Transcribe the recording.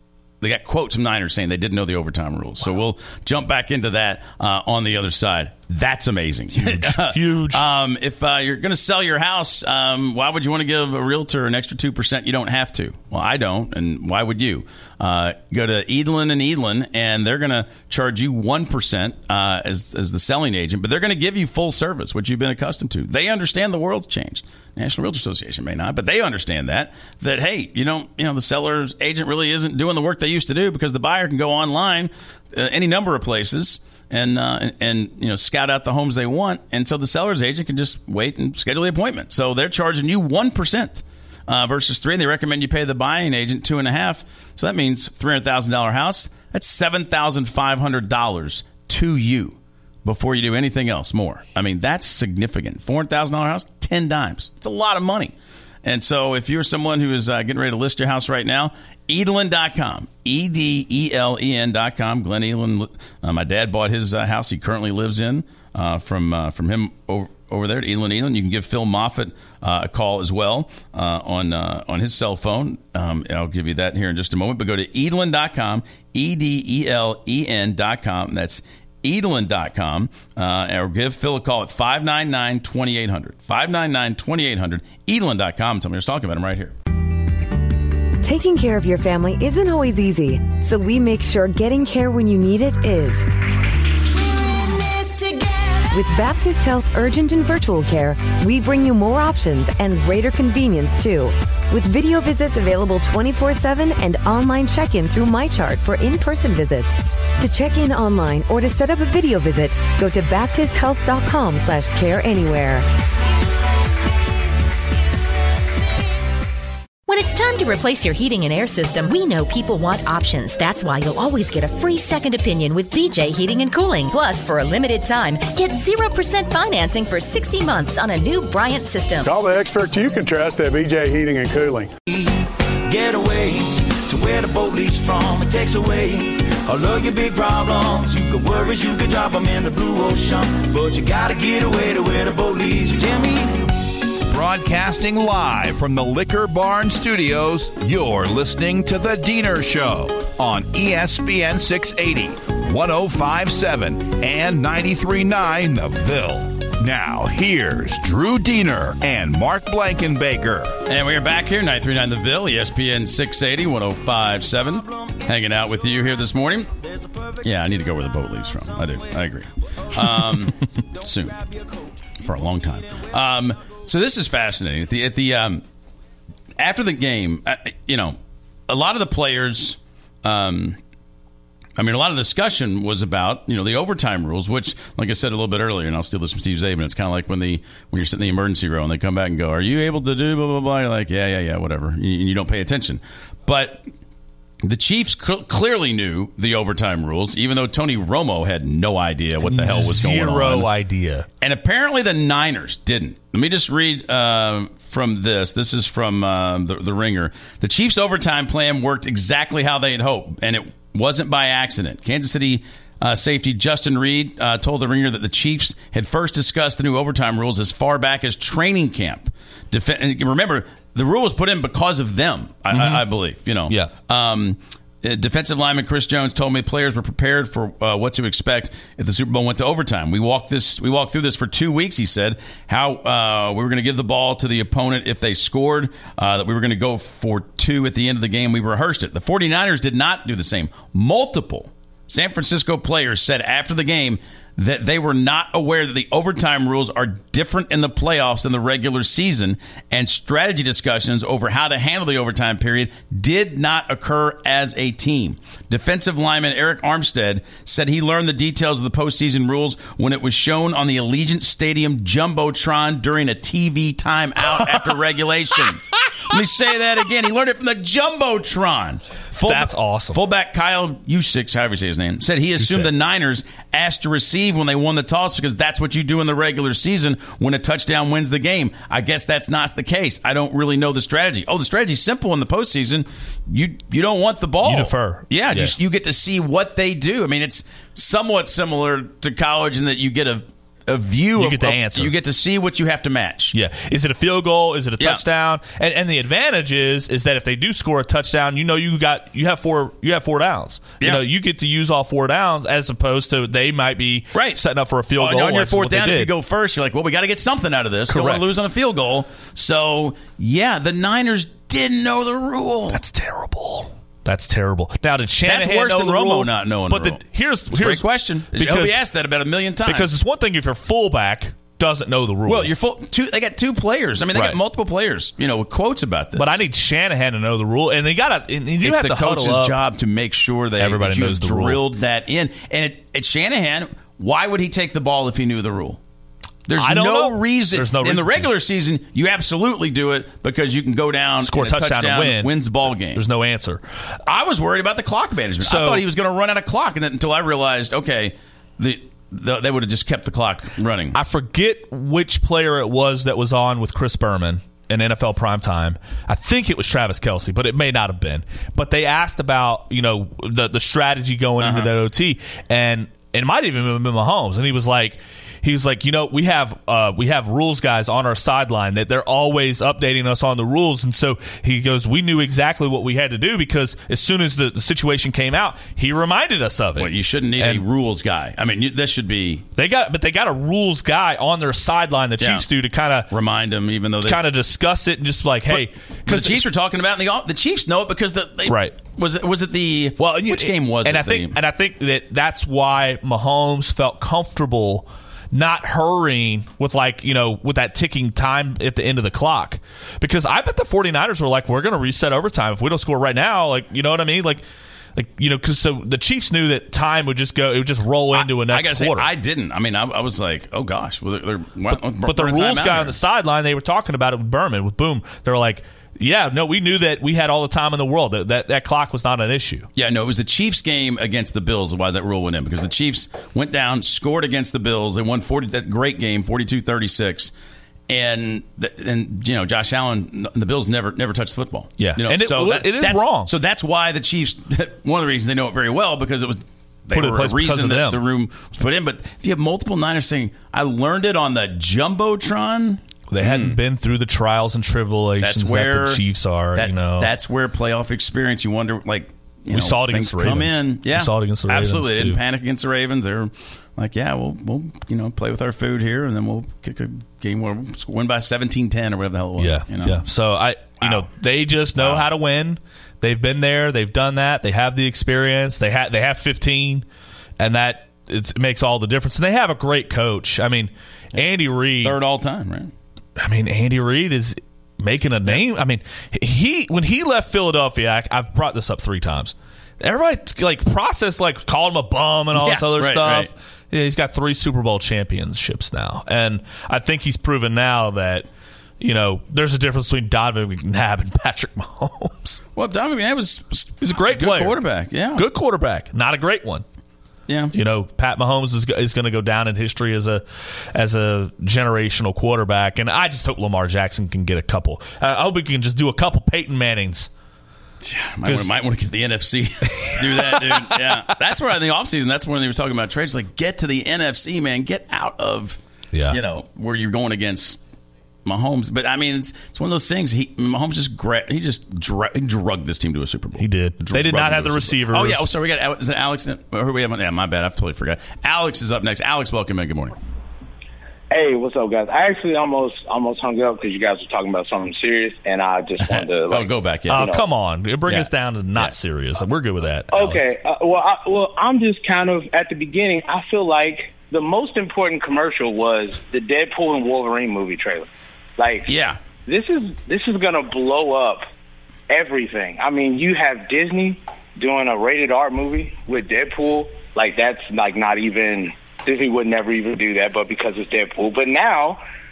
They got quotes from Niners saying they didn't know the overtime rules. So we'll jump back into that uh, on the other side. That's amazing. Huge. Huge. Um, if uh, you're going to sell your house, um, why would you want to give a realtor an extra 2%? You don't have to. Well, I don't. And why would you? Uh, go to Edelen and Edelen, and they're going to charge you 1% uh, as, as the selling agent, but they're going to give you full service, which you've been accustomed to. They understand the world's changed. National Realtor Association may not, but they understand that, that, hey, you don't, you know, the seller's agent really isn't doing the work they used to do because the buyer can go online uh, any number of places and uh, and, you know scout out the homes they want, and so the seller's agent can just wait and schedule the appointment. So they're charging you one percent. Uh, versus three, and they recommend you pay the buying agent two and a half. So that means three hundred thousand dollar house. That's seven thousand five hundred dollars to you before you do anything else more. I mean, that's significant. Four hundred thousand dollar house, ten dimes. It's a lot of money. And so, if you're someone who is uh, getting ready to list your house right now, Edelen.com, E D E L E N.com. Glenn Edelen, uh, my dad bought his uh, house he currently lives in uh, from uh, from him over, over there at Edelen Edelen. You can give Phil Moffitt uh, a call as well uh, on on his cell phone. Um, I'll give you that here in just a moment. But go to Edelen.com, E D E L E N.com. That's Edelen.com uh, or give Phil a call at 599 2800. 599 2800. Edelen.com. Tell me you're talking about him right here. Taking care of your family isn't always easy, so we make sure getting care when you need it is. With Baptist Health Urgent and Virtual Care, we bring you more options and greater convenience too. With video visits available 24 7 and online check in through MyChart for in person visits. To check in online or to set up a video visit, go to BaptistHealth.com slash care anywhere. It's time to replace your heating and air system, we know people want options. That's why you'll always get a free second opinion with BJ Heating and Cooling. Plus, for a limited time, get 0% financing for 60 months on a new Bryant system. Call the experts you can trust at BJ Heating and Cooling. Get away to where the boat leaves from. It takes away all of your big problems. You could worry, you could drop them in the blue ocean. But you gotta get away to where the boat leads you. Jimmy. Broadcasting live from the Liquor Barn Studios, you're listening to The Deener Show on ESPN 680, 1057, and 939 The Ville. Now, here's Drew Deener and Mark Blankenbaker. And we are back here, 939 The Ville, ESPN 680, 1057. Hanging out with you here this morning. Yeah, I need to go where the boat leaves from. I do. I agree. Um, soon. For a long time. Um, so this is fascinating. At the, at the um, after the game, uh, you know, a lot of the players. Um, I mean, a lot of discussion was about you know the overtime rules, which, like I said a little bit earlier, and I'll steal this from Steve Zabin. It's kind of like when the when you're sitting in the emergency row and they come back and go, "Are you able to do blah blah blah?" You're like, "Yeah, yeah, yeah, whatever," and you don't pay attention. But the Chiefs cl- clearly knew the overtime rules, even though Tony Romo had no idea what the hell was going on. Zero idea. And apparently the Niners didn't. Let me just read uh, from this. This is from uh, the, the Ringer. The Chiefs' overtime plan worked exactly how they had hoped, and it wasn't by accident. Kansas City uh, safety Justin Reid uh, told the Ringer that the Chiefs had first discussed the new overtime rules as far back as training camp. Def- and remember, the rule was put in because of them, I, I, I believe. You know, Yeah. um, uh, defensive lineman Chris Jones told me players were prepared for uh, what to expect if the Super Bowl went to overtime. We walked this, we walked through this for two weeks. He said how uh, we were going to give the ball to the opponent if they scored. Uh, that we were going to go for two at the end of the game. We rehearsed it. The 49ers did not do the same. Multiple San Francisco players said after the game that they were not aware that the overtime rules are different in the playoffs than the regular season, and strategy discussions over how to handle the overtime period did not occur as a team. Defensive lineman Arik Armstead said he learned the details of the postseason rules when it was shown on the Allegiant Stadium Jumbotron during a TV timeout after regulation. Let me say that again. He learned it from the Jumbotron. Full, That's awesome. Fullback Kyle Juszczyk, however you say his name, said he assumed the Niners asked to receive when they won the toss because that's what you do in the regular season when a touchdown wins the game. I guess that's not the case. I don't really know the strategy. Oh, the strategy's simple in the postseason. You you don't want the ball. You defer. Yeah, Yeah. You, you get to see what they do. I mean, it's somewhat similar to college in that you get a a view. You of, get to of- answer. You get to see what you have to match. Yeah. Is it a field goal? Is it a Yeah. touchdown? And and the advantage is is that if they do score a touchdown, you know you got you have four you have four downs. You know, you get to use all four downs as opposed to they might be Right. setting up for a field On, goal. on your fourth down, if you go first, you're like, well, we got to get something out of this. Don't want to lose on a field goal. So, yeah, the Niners didn't know the rule. That's terrible. That's terrible. Now did Shanahan That's worse than the Romo rule? not knowing But the the, rule. here's here's great question. Because be asked that about a million times. because it's one thing if your fullback doesn't know the rule. well, you're full. Two, they got two players. I mean, they Right. got multiple players. You know, with quotes about this. but I need Shanahan to know the rule, and they got to. And you it's have the to coach's job to make sure that Everybody that knows the rule. drilled that in. And it, it Shanahan why would he take the ball if he knew the rule? There's no know. reason. There's no in the regular season, you absolutely do it because you can go down, Score a touchdown and win. wins the ball game. There's no answer. I was worried about the clock management. I thought he was going to run out of clock, and then, until I realized, okay, the, the they would have just kept the clock running. I forget which player it was that was on with Chris Berman in NFL primetime. I think it was Travis Kelce, but it may not have been. But they asked about you know the the strategy going into uh-huh. that OT, and it might even have been Mahomes, and he was like. He was like, you know, we have uh, we have rules guys on our sideline that they're always updating us on the rules, and so he goes, we knew exactly what we had to do because as soon as the, the situation came out, he reminded us of it. Well, you shouldn't need And- a rules guy. I mean, you, this should be They got, but they got a rules guy on their sideline. The Yeah. Chiefs do to kind of remind them, even though they kind of discuss it and just like, hey, because the Chiefs were talking about it in the the Chiefs know it because the they, Right. was it was it the well and which game was and it? I think The- and I think that that's why Mahomes felt comfortable not hurrying with like you know with that ticking time at the end of the clock. Because I bet the 49ers were like we're going to reset overtime. If we don't score right now like you know what I mean? Like like you know because so the Chiefs knew that time would just go it would just roll into a I next gotta say, quarter I didn't. I mean, I, I was like, oh gosh, well, they're, they're, but the rules guy on the sideline, they were talking about it with Berman, with Boom. They were like, yeah, no, we knew that we had all the time in the world. That that, that clock was not an issue. Yeah, no, it was the Chiefs game against the Bills. Why that rule went in because the Chiefs went down, scored against the Bills. They won forty. That great game, 42-36. And the, and you know Josh Allen, the Bills never never touched the football. Yeah. you know, And it- so it is wrong. So that's why the Chiefs. One of the reasons they know it very well because it was they Put in were a reason that them. the room was put in. But if you have multiple Niners saying, "I learned it on the jumbotron," They hadn't hmm. been through the trials and tribulations that's where that the Chiefs are. That, you know, that's where playoff experience. You wonder, like you We know, saw it against the come Ravens. in. We Yeah, saw it against the Ravens, Absolutely, they didn't panic against the Ravens. They're like, yeah, we'll we'll you know play with our food here, and then we'll kick a game where we'll win by 17-10 or whatever the hell it was. yeah, you know? yeah. So I, you know, they just know how to win. They've been there. They've done that. They have the experience. They have they have 15, and that it's, it makes all the difference. And they have a great coach. I mean, Andy Reid, third all time, right? I mean, Andy Reid is making a name. I mean, he when he left Philadelphia, I, I've brought this up three times. Everybody like processed like called him a bum and all this other right, stuff. right. Yeah, he's got three Super Bowl championships now, and I think he's proven now that you know there's a difference between Donovan McNabb and Patrick Mahomes. Well, Donovan McNabb was he's a great good player, quarterback. Yeah, good quarterback, not a great one. Yeah, you know, Pat Mahomes is, is going to go down in history as a as a generational quarterback, and I just hope Lamar Jackson can get a couple. Uh, I hope he can just do a couple Peyton Mannings. Might, wanna- might want to get the NFC do that, dude. Yeah, that's where in the offseason, that's when they were talking about trades. Like, get to the NFC, man. Get out of, Yeah. you know, where you're going against Mahomes. But I mean, it's it's one of those things. He Mahomes just gra- he just dra- he drugged this team to a Super Bowl. He did. They did not have the a Super Bowl. receivers. Oh yeah. Oh, sorry. We got is it Alex. Who we have? on- Yeah, my bad. I totally forgot. Alex is up next. Alex, welcome in. Good morning. Hey, what's up, guys? I actually almost almost hung up because you guys were talking about something serious, and I just wanted to. Like, oh, go back. In. Oh, know. come on. Bring Yeah. us down to not serious. We're good with that. Okay. Uh, well, I, well, I'm just kind of at the beginning. I feel like the most important commercial was the Deadpool and Wolverine movie trailer. Like, yeah, this is this is gonna blow up everything. I mean, you have Disney doing a rated R movie with Deadpool. Like, that's like not even Disney would never even do that, but because it's Deadpool. But now